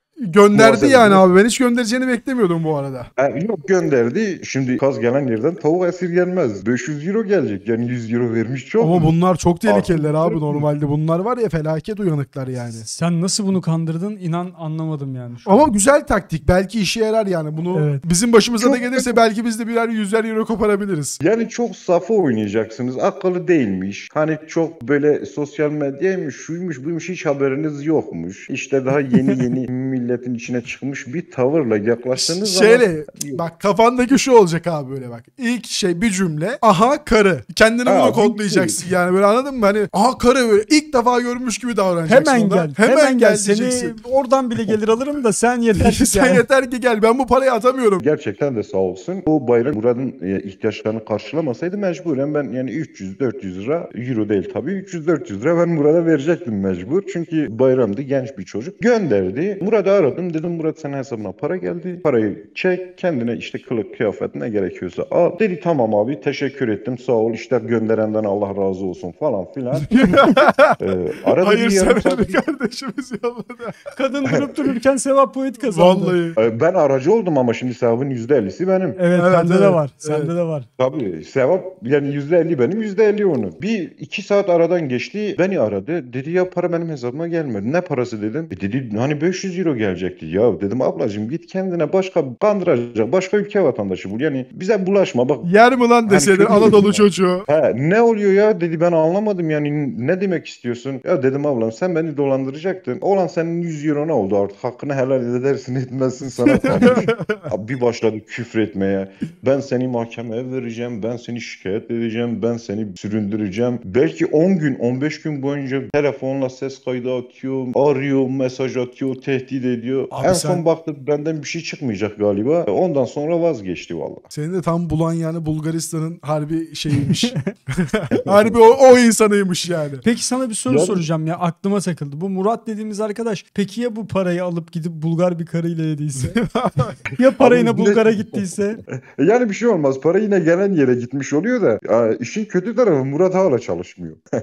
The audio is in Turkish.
Gönderdi yani abi. Ben hiç göndereceğini beklemiyordum bu arada. E, yok gönderdi. Şimdi kaz gelen yerden tavuk esir gelmez. 500 euro gelecek. Yani 100 euro vermiş çok. Ama bunlar çok tehlikeliler Artık- abi normalde. Bunlar var ya felaket uyanıklar yani. Sen nasıl bunu kandırdın inan anlamadım yani. şu Ama an. güzel taktik. Belki işe yarar yani. Bunu Evet. bizim başımıza da Çok- gelirse belki biz de birer yüzer euro koparabiliriz. Yani çok safı oynayacaksınız. Akıllı değilmiş. Hani çok böyle sosyal medyaymış, şuymuş, buymuş hiç haberiniz yokmuş. İşte daha yeni yeni milletin içine çıkmış bir tavırla yaklaştığınız zaman Şeyle bak kafandaki şu olacak abi böyle bak. İlk şey bir cümle. Aha karı. Kendini Ha, bunu kodlayacaksın yani böyle anladın mı? Hani aha karı böyle ilk defa görmüş gibi davranacaksın. Hemen ona. gel. Hemen, gel Seni diyeceksin. oradan bile gelir alırım da sen yeter ki Sen gel. yeter ki gel. Ben bu parayı atamıyorum. Gerçekten de sağ olsun. O bayram Murat'ın e, ihtiyaçlarını karşılamasaydı mecburen ben yani 300-400 lira, euro değil tabii 300-400 lira ben Murat'a verecektim mecbur. Çünkü bayramdı genç bir çocuk. Gönderdi. Murat'ı aradım dedim Murat senin hesabına para geldi. Parayı çek kendine işte kılık kıyafet ne gerekiyorsa al. Dedi tamam abi teşekkür ettim sağ ol işte gönderenden Allah razı olsun falan filan. ee, arada Hayır bir kardeşimiz yolladı. Kadın durup dururken sevap point kazandı. Vallahi. Ee, ben aracı oldum ama şimdi sevabın %50'si benim. Evet, Evet, bende de evet, var. Sende evet. de var. Tabii sevap yani %50 benim %50 onun. Bir iki saat aradan geçti beni aradı. Dedi ya para benim hesabıma gelmedi. Ne parası dedim. E dedi hani 500 euro gelecekti. Ya dedim ablacığım git kendine başka kandıracak başka ülke vatandaşı bul. Yani bize bulaşma bak. Yer mi lan deseydin kötü Anadolu çocuğu. He, ne oluyor ya dedi ben anlamadım yani ne demek istiyorsun? Ya dedim ablam sen beni dolandıracaktın. Olan senin 100 euro ne oldu artık hakkını helal edersin etmezsin sana bir başladı küfür etmeye. Ben seni mahkemeye vereceğim. Ben seni şikayet edeceğim. Ben seni süründüreceğim. Belki 10 gün 15 gün boyunca telefonla ses kaydı atıyor. Arıyor mesaj atıyor. Tehdit ediyor. Abi en sen- son baktı benden bir şey çıkmayacak galiba. Ondan sonra vazgeçti valla. Seni de tam bulan yani Bulgaristan'ın harbi şeyiymiş. harbi o, o insanıymış yani. Peki sana bir soru Yani- soracağım ya aklıma takıldı. Bu Murat dediğimiz arkadaş peki ya bu parayı alıp gidip Bulgar bir karıyla yediyse? ya parayla Bulgar'a gittiyse? Yani bir şey olmaz. Para yine gelen yere gitmiş oluyor da ya işin kötü tarafı Murat hala çalışmıyor.